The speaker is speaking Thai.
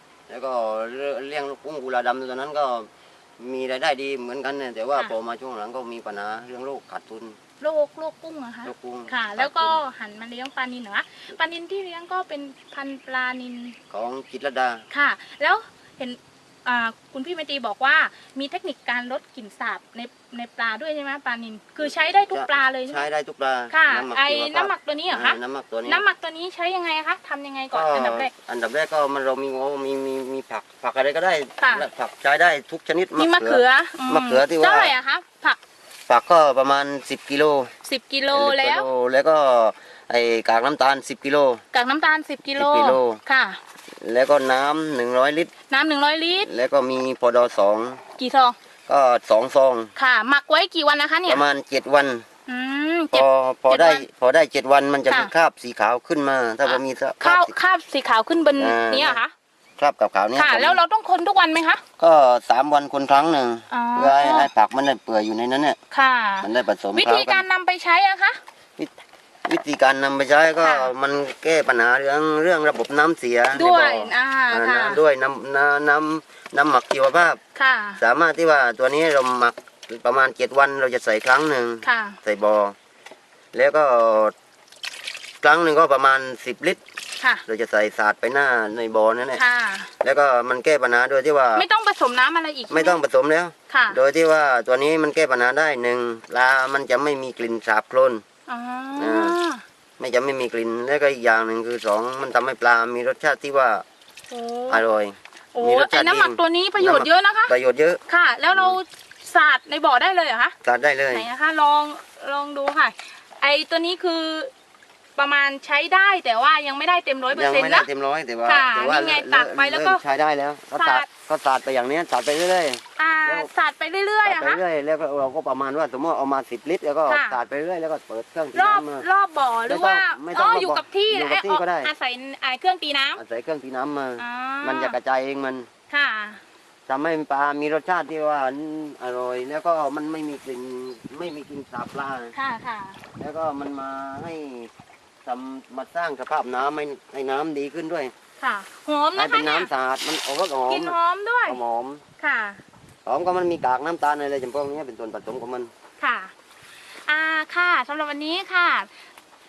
แล้วก็เลี้ยงกุ้งกุลาดำตอนนั้นก็ มีรายได้ดีเหมือนกันเนี่ยแต่ว่าค่ะ พอมาช่วงหลังก็มีปัญหาเรื่องโรคขาดทุนโรคโรคกุ้งอะคะ โรคกุ้งค่ะขาดทุนแล้วก็หันมาเลี้ยงปลานิลเหรอคะปลานิลที่เลี้ยงก็เป็นพันธุ์ปลานิลของจิตรลดา ค่ะ แล้วเห็นอ่า คุณพี่ไมตรีบอกว่ามีเทคนิคการลดกลิ่นสาบในในปลาด้วยใช่ไหมปลานิลคือใช้ได้ทุกปลาเลยใช่ไหมใช้ได้ทุกปลาค่ะน้ำหมักไอ้ชีวภาพน้ำหมักตัวนี้เหรอคะาน้ำหมักตัวนี้น้ำหมักตัวนี้ใช้ยังไงคะทำยังไงก่อนอันดับแรก อันดับแรกก็มันเรามีโอ้มีมีมีผักผักอะไรก็ได้ค่ะ ผักใช้ได้ทุกชนิดมีมะเขือมะเขือที่ว่าเท่าไหร่อะคะผักผักก็ประมาณ 10กิโลสิบกิโลแล้วกิโแล้วก็ไอ้กากน้ำตาล 10กิโล กากน้ำตาลสิบกิโล10กิโล ค่ะ แล้วก็น้ำหนึ่งร้อยลิตร น้ำหนึ่งร้อยลิตร แล้วก็มีพอดอสองกี่ซอง ก็สองซอง ค่ะ หมักไว้กี่วันนะคะปเนี่ยระมาณเจ็ดวัน อืมพเจ็บอพอเจ็ดได้วันพอได้เจ็ดวันมันจะค่ะมีคราบสีขาวขึ้นมา ถ้าอะว่ามีคราข้าวบสีคราบสีขาวขึ้นบนอ่า นี้เหรอคะ คราบกับขาวๆเนี่ยค่ะผมแล้วเราต้องคนทุกวันไหมคะ ก็สามวันคนครั้งหนึ่งอ๋อ เพื่อให้ให้ผักมันได้เปื่อยอยู่ในนั้นเนี่ยค่ะ มันได้ผสมวิเคล้ธีการนำไปใช้อะคะ วิ ธีการนำไปใช้ก็ค่ะ มันแก้ปัญหาเรื่องเรื่องระบบน้ำเสียในด้วยบ่ออ่าอ่าค่ะน้ำด้วยน้ำน้ำน้ำน้ำหมักชีวภาพ ค่ะ สามารถที่ว่าตัวนี้เราหมักประมาณเจ็ดวันเราจะใส่ครั้งหนึ่งค่ะ ใส่บอ่อแล้วก็ครั้งหนึ่งก็ประมาณสิบลิตร ค่ะ เราจะใส่สาดไปหน้าในบ่อนั่นแหละค่ะ แล้วก็มันแก้ปัญหาโดยที่ว่าไม่ต้องผสมน้ำอะไรอีกไม่ต้องผสมแล้ว ค่ะ โดยที่ว่าตัวนี้มันแก้ปัญหาได้หนึ่งปลามันจะไม่มีกลิ่นสาบโคลน อ๋ออ่า ไม่จะไม่มีกลิ่นแล้วก็อีกอย่างหนึ่งคือสองมันทำให้ปลา มีรสชาติที่ว่าโอ้อร่อยโอ้มีรสไอ้ชาติน้ำหมักดีตัวนี้ประโยชน์เยอะนะคะ ประโยชน์เยอะค่ะ แล้วเราสาดในบ่อได้เลยเหรอคะสาดได้เลยไหนนะคะลองลองดูค่ะ ไอตัวนี้คือประมาณใช้ได้แต่ว่ายังไม่ได้เต็มร้อยเปอยัร์เซ็นไม่ต์ได้นะเต็มร้อยแต่ว่าค่ะแต่ว่านี่ไงเริ่มตักไปแล้วก็เริ่มใช้ได้แล้วก็สาสาดด ก็สาดไปอย่างเนี้ยสาดไปเรื่อยอ่าแล้วสาดไปเรื่อยๆๆสาดอะไปคะ เรื่อยแล้วก็เราก็ประมาณว่าสมมติเอามาสิบลิตรแล้วก็ค่ะสาดไปเรื่อยแล้วก็เปิดเครื่องตีรอบน้ำมา รอบบ่อหรือว่าไม่ต้องอ๋อไม่ต้องอยู่กับที่อยู่กับที่ก็ได้ อาศัยอ่าเครื่องตีน้ำอาศัยเครื่องตีน้ำมาอ๋อมันจะกระจายเองมันค่ะทำให้ปลา มีรสชาติที่ว่าอร่อย แล้วก็มันไม่มีกลิ่นไม่มีกลิ่นสาบปลา ค่ะค่ะแล้วก็มันมาให้ทำมาสร้างสภาพน้ำให้ให้น้ำดีขึ้นด้วย ค่ะ หอมให้นะเป็คะนเนี่ยน้ำสะอาดมันโอ้ก็หอมกลินหอมด้วย หอมค่ะ หอมก็มันมีกากน้ำตาลอะไรจำพวกนี้เป็นส่วนผสมของมัน ค่ะ อ่า ค่ะสำหรับวันนี้ค่ะ